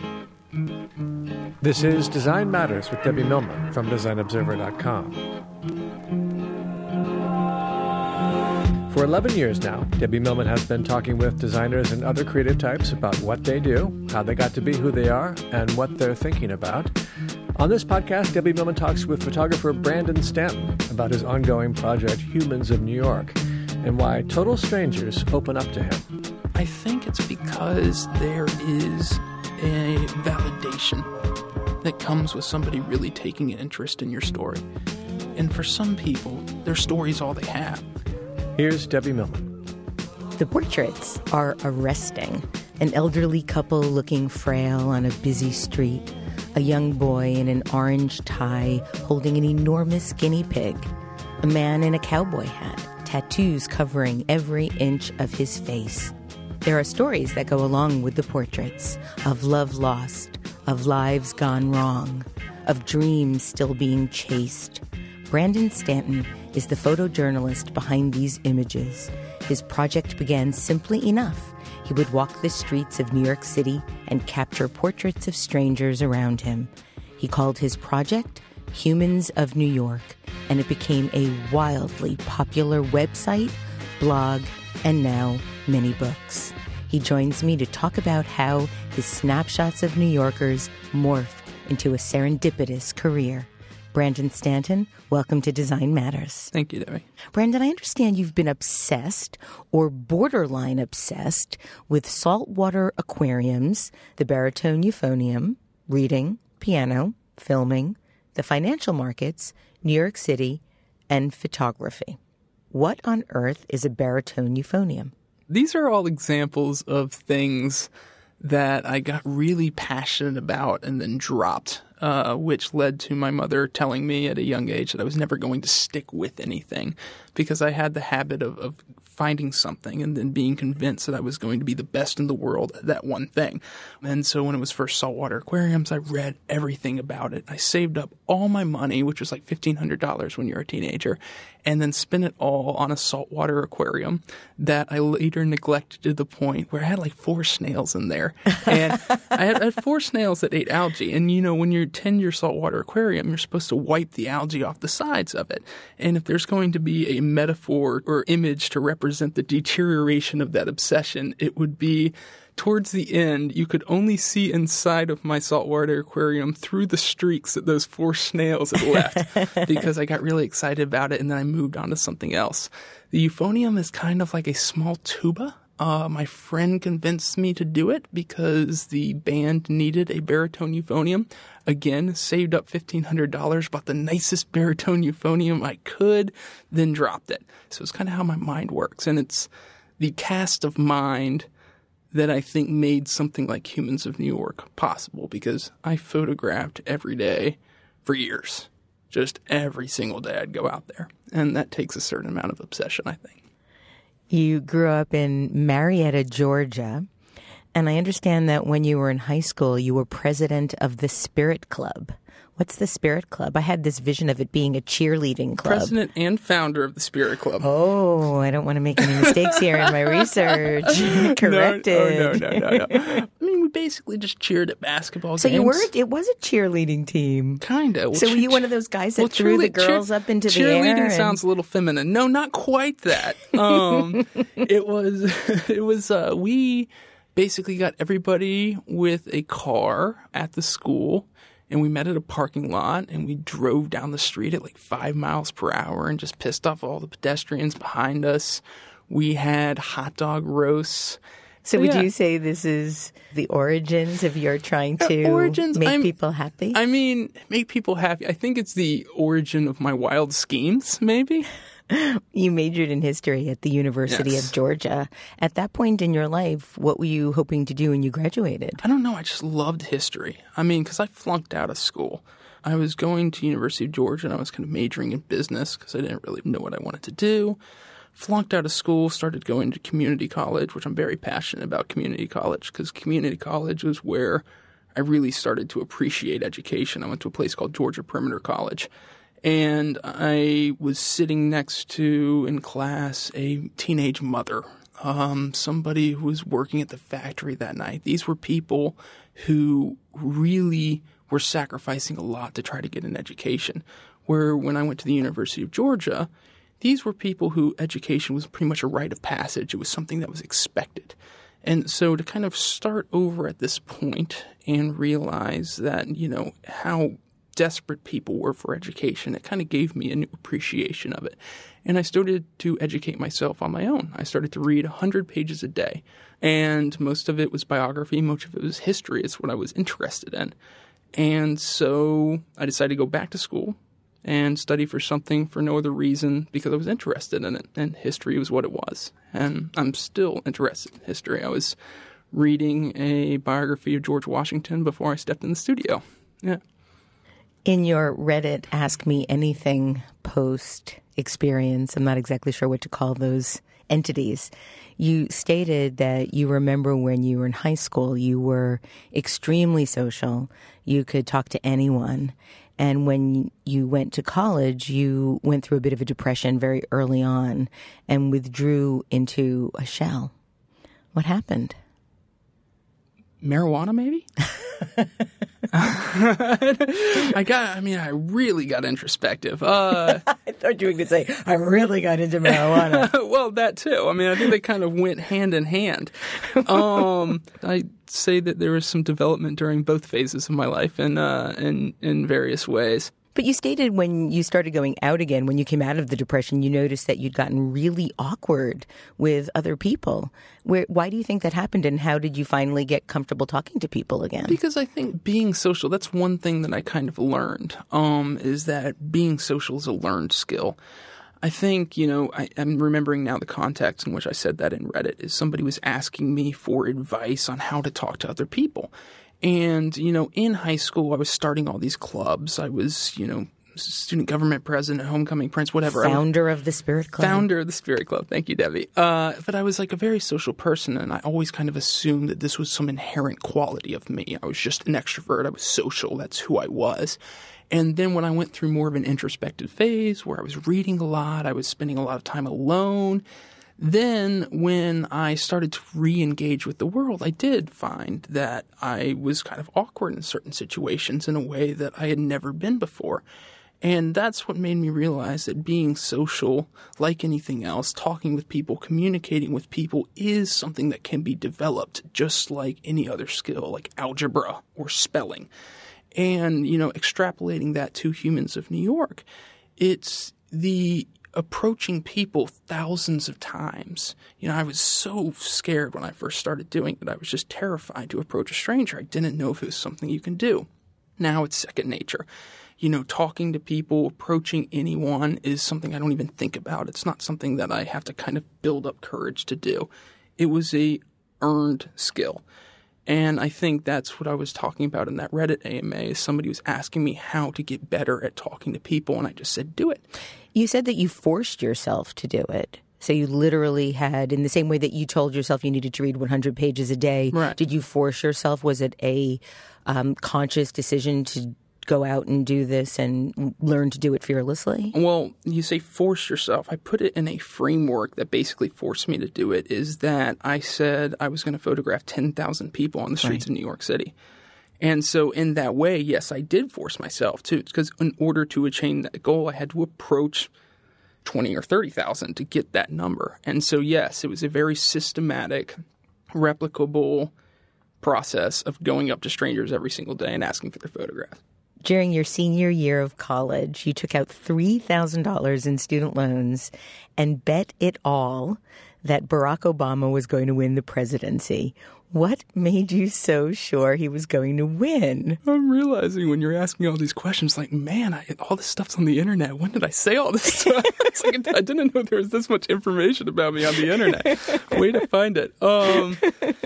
This is Design Matters with Debbie Millman from DesignObserver.com. For 11 years now, Debbie Millman has been talking with designers and other creative types about what they do, how they got to be who they are, and what they're thinking about. On this podcast, Debbie Millman talks with photographer Brandon Stanton about his ongoing project Humans of New York and why total strangers open up to him. I think it's because there is a validation that comes with somebody really taking an interest in your story. And for some people, their story's all they have. Here's Debbie Millman. The portraits are arresting. An elderly couple looking frail on a busy street a young boy in an orange tie holding an enormous guinea pig, a man in a cowboy hat, tattoos covering every inch of his face. There are stories that go along with the portraits of love lost, of lives gone wrong, of dreams still being chased. Brandon Stanton is the photojournalist behind these images. His project began simply enough he would walk the streets of New York City and capture portraits of strangers around him. He called his project Humans of New York, and it became a wildly popular website, blog, and now many books. He joins me to talk about how his snapshots of New Yorkers morphed into a serendipitous career. Brandon Stanton, welcome to Design Matters. Thank you, Debbie. Brandon, I understand you've been obsessed or borderline obsessed with saltwater aquariums, the baritone euphonium, reading, piano, filming, the financial markets, New York City, and photography. What on earth is a baritone euphonium? These are all examples of things that I got really passionate about and then dropped uh, which led to my mother telling me at a young age that I was never going to stick with anything because I had the habit of, of finding something and then being convinced that I was going to be the best in the world at that one thing. And so when it was first saltwater aquariums, I read everything about it. I saved up all my money, which was like $1,500 when you're a teenager, and then spent it all on a saltwater aquarium that I later neglected to the point where I had like four snails in there. And I, had, four snails that ate algae. And you know, when you tend your saltwater aquarium, you're supposed to wipe the algae off the sides of it. And if there's going to be a metaphor or image to represent represent the deterioration of that obsession. It would be towards the end, you could only see inside of my saltwater aquarium through the streaks that those four snails had left because I got really excited about it and then I moved on to something else. The euphonium is kind of like a small tuba. Uh, my friend convinced me to do it because the band needed a baritone euphonium. Again, saved up $1,500, bought the nicest baritone euphonium I could, then dropped it. So it's kind of how my mind works. And it's the cast of mind that I think made something like Humans of New York possible because I photographed every day for years. Just every single day I'd go out there. And that takes a certain amount of obsession, I think. You grew up in Marietta, Georgia. And I understand that when you were in high school, you were president of the Spirit Club. What's the Spirit Club? I had this vision of it being a cheerleading club. President and founder of the Spirit Club. Oh, I don't want to make any mistakes here in my research. Corrected. No, oh, no, no, no, no. I mean, we basically just cheered at basketball so games. you were, it was a cheerleading team. Kind of. Well, so were you one of those guys that well, threw the girls cheer, up into the air? Cheerleading and... sounds a little feminine. No, not quite that. Um, it was, it was, uh, we basically got everybody with a car at the school and we met at a parking lot and we drove down the street at like five miles per hour and just pissed off all the pedestrians behind us. We had hot dog roasts. So, would yeah. you say this is the origins of your trying to uh, origins, make I'm, people happy? I mean, make people happy. I think it's the origin of my wild schemes, maybe. you majored in history at the University yes. of Georgia. At that point in your life, what were you hoping to do when you graduated? I don't know. I just loved history. I mean, because I flunked out of school. I was going to University of Georgia and I was kind of majoring in business because I didn't really know what I wanted to do. Flunked out of school, started going to community college, which I'm very passionate about community college because community college was where I really started to appreciate education. I went to a place called Georgia Perimeter College. And I was sitting next to, in class, a teenage mother, um, somebody who was working at the factory that night. These were people who really were sacrificing a lot to try to get an education. Where when I went to the University of Georgia, these were people who education was pretty much a rite of passage. It was something that was expected. And so to kind of start over at this point and realize that, you know, how desperate people were for education, it kind of gave me a new appreciation of it. And I started to educate myself on my own. I started to read 100 pages a day. And most of it was biography, most of it was history. It's what I was interested in. And so I decided to go back to school and study for something for no other reason because I was interested in it. And history was what it was. And I'm still interested in history. I was reading a biography of George Washington before I stepped in the studio. Yeah. In your Reddit Ask Me Anything post experience, I'm not exactly sure what to call those entities. You stated that you remember when you were in high school, you were extremely social. You could talk to anyone. And when you went to college, you went through a bit of a depression very early on and withdrew into a shell. What happened? Marijuana, maybe? I got, I mean, I really got introspective. Uh, I thought you were going to say, I really got into marijuana. well, that too. I mean, I think they kind of went hand in hand. Um, I say that there was some development during both phases of my life and uh, in, in various ways. But you stated when you started going out again, when you came out of the depression, you noticed that you'd gotten really awkward with other people. Where, why do you think that happened, and how did you finally get comfortable talking to people again? Because I think being social, that's one thing that I kind of learned, um, is that being social is a learned skill. I think, you know, I, am remembering now the context in which I said that in Reddit is somebody was asking me for advice on how to talk to other people. And, you know, in high school, I was starting all these clubs. I was, you know, student government president, homecoming prince, whatever. Founder of the Spirit Club. Founder of the Spirit Club. Thank you, Debbie. Uh, but I was like a very social person, and I always kind of assumed that this was some inherent quality of me. I was just an extrovert. I was social. That's who I was. And then when I went through more of an introspective phase where I was reading a lot, I was spending a lot of time alone then, when I started to re engage with the world, I did find that I was kind of awkward in certain situations in a way that I had never been before. And that's what made me realize that being social, like anything else, talking with people, communicating with people, is something that can be developed just like any other skill, like algebra or spelling. And, you know, extrapolating that to humans of New York, it's the approaching people thousands of times. You know, I was so scared when I first started doing it. I was just terrified to approach a stranger. I didn't know if it was something you can do. Now it's second nature. You know, talking to people, approaching anyone is something I don't even think about. It's not something that I have to kind of build up courage to do. It was a earned skill. And I think that's what I was talking about in that Reddit AMA somebody was asking me how to get better at talking to people and I just said do it. You said that you forced yourself to do it. So you literally had in the same way that you told yourself you needed to read 100 pages a day, right. did you force yourself? Was it a um, conscious decision to go out and do this and learn to do it fearlessly? Well, you say force yourself. I put it in a framework that basically forced me to do it is that I said I was going to photograph 10,000 people on the streets right. of New York City. And so, in that way, yes, I did force myself to, because in order to attain that goal, I had to approach 20 or 30,000 to get that number. And so, yes, it was a very systematic, replicable process of going up to strangers every single day and asking for their photograph during your senior year of college, you took out $3,000 in student loans and bet it all that Barack Obama was going to win the presidency. What made you so sure he was going to win? I'm realizing when you're asking all these questions, like, man, I, all this stuff's on the internet. When did I say all this stuff? it's like, I didn't know there was this much information about me on the internet. Way to find it. Um,